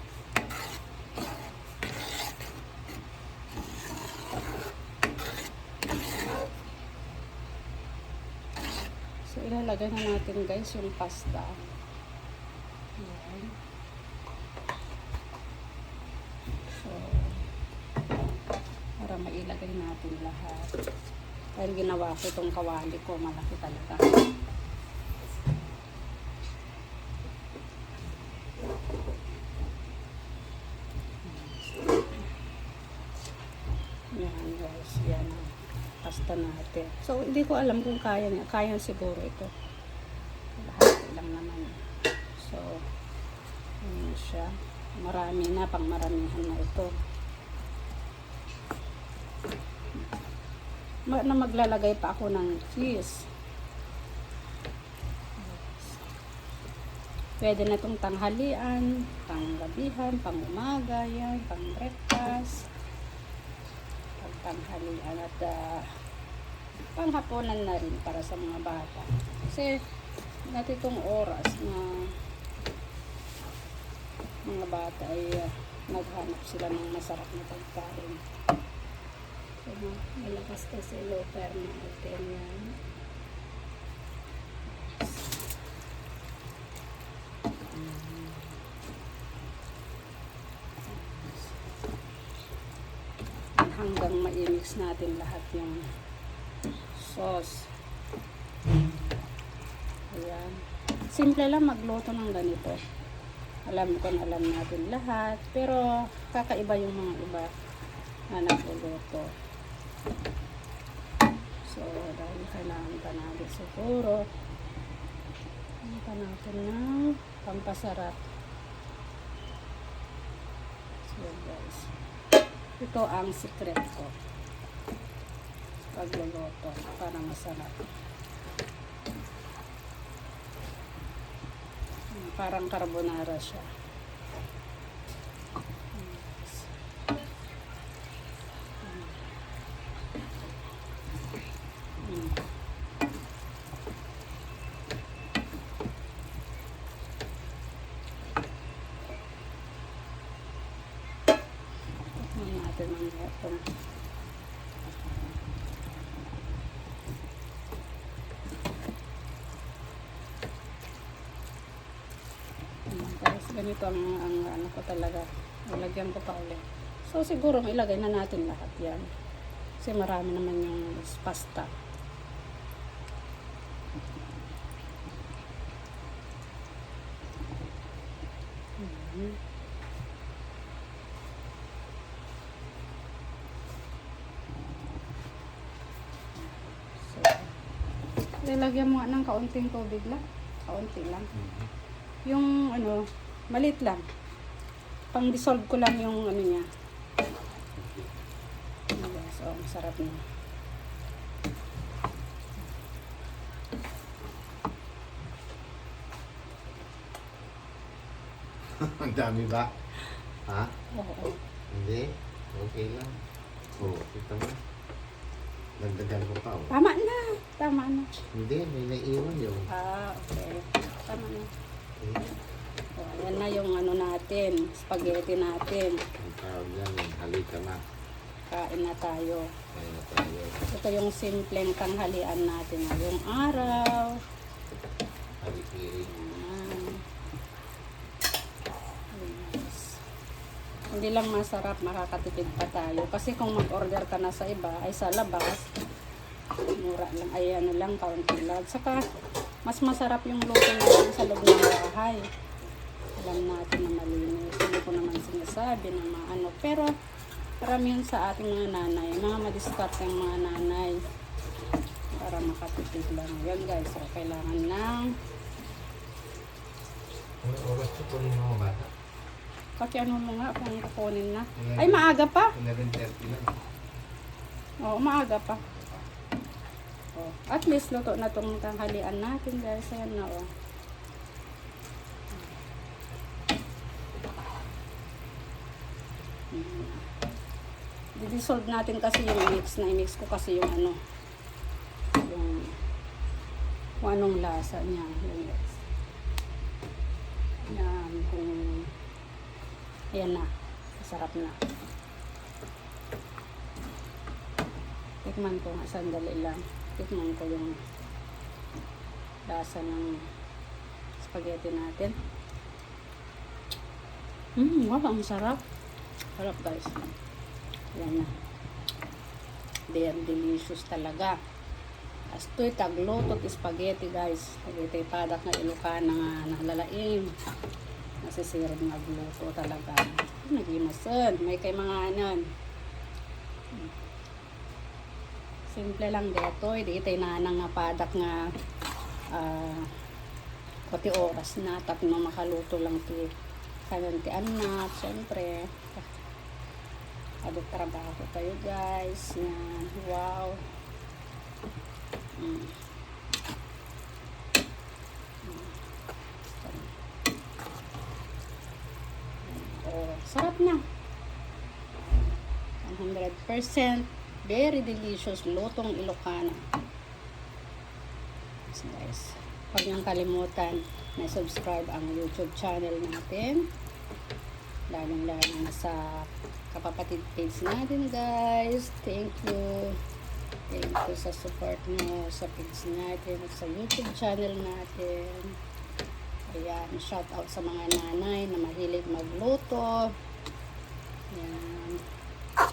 So, ilalagay na natin guys yung pasta. Ayan. So, para mailagay natin lahat. Dahil ginawa ko itong kawali ko, malaki talaga. Yan guys, yan ang pasta natin. So, hindi ko alam kung kaya niya. Kaya siguro ito. Lahat lang naman. So, yun siya. Marami na, pang maramihan na ito. Na maglalagay pa ako ng cheese. Pwede na itong tanghalian, panggabihan, pang umaga, yan, pang breakfast, pang tanghalian at ah, panghapunan na rin para sa mga bata. Kasi natitong oras na bata ay ah, naghanap sila ng masarap na pagkain. So, ma- malakas kasi low thermo natin yan. hanggang ma-mix natin lahat yung sauce. Ayan. Simple lang magluto ng ganito. Alam ko na alam natin lahat. Pero kakaiba yung mga iba na nagluluto. So, dahil kailangan pa natin siguro ano pa natin ng pampasarap. So, guys. Ito ang secret ko. Pagluluto para masarap. Parang carbonara siya. Mamaya itong ganito ang, ang ano ko talaga. Lagyan ko pa ulit. So, siguro ilagay na natin lahat yan. Kasi marami naman yung pasta. Mhm. So, lalagyan mo nga ng kaunting tubig lang. Kaunti lang. Yung ano, malit lang. Pang dissolve ko lang yung ano niya, Oh, ang sarap niya. Ang dami ba? Ha? Oo. Hindi. Okay lang. Oo, kita mo. Dagdagan ko pa. Oh. Tama na. Tama na. Hindi, may naiwan yung. Ah, okay. Tama na. Eh, Oh, ayan na yung ano natin. Spaghetti natin. ang tawag yan, halika na. Kain na tayo. Kaya na tayo. Ito yung simpleng tanghalian natin ngayong araw. Halikirin. Ayan. Yes. Hindi lang masarap, makakatipid pa tayo. Kasi kung mag-order ka na sa iba, ay sa labas, mura lang, ay ano lang, kaunti lang. Saka, mas masarap yung luto natin sa loob ng bahay. Alam natin na malinis. Hindi ko naman sinasabi na maano. Pero, karamihan sa ating mga nanay, mga madiskart yung mga nanay para makatipid lang. Yan guys, so kailangan ng Ano oras ko po yung mga bata? Kasi ano mo nga kung kukunin na. Ay, maaga pa. 11.30 lang. Oo, maaga pa. Oh, at least luto na itong tanghalian natin guys. Ayan na oh. Didissolve natin kasi yung mix na i-mix ko kasi yung ano yung kung anong lasa niya yun guys yan kung Ayan na. Masarap na. Tikman ko nga sandali lang. Tikman ko yung lasa ng spaghetti natin. Mmm, wow, ang sarap. Sarap guys. Ayan na. Very delicious talaga. Astoy taglutot spaghetti guys. Spaghetti padak na ilokana nga nalalaim nasisirap magluto talaga. Nagimasan. May kay mga anan. Simple lang dito. Itay nanang nga padak nga ah pati oras na tapno makaluto lang ti kanan ti anak. Siyempre. Adot trabaho tayo guys. Yan. Wow. Mm. Oh, sarap na. 100% very delicious lutong Ilocana. So guys, huwag niyong kalimutan na subscribe ang YouTube channel natin. Lalong-lalo na sa kapapatid page natin guys. Thank you. Thank you sa support niyo sa page natin at sa YouTube channel natin. Ayan, shout out sa mga nanay na mahilig magluto. Ayan.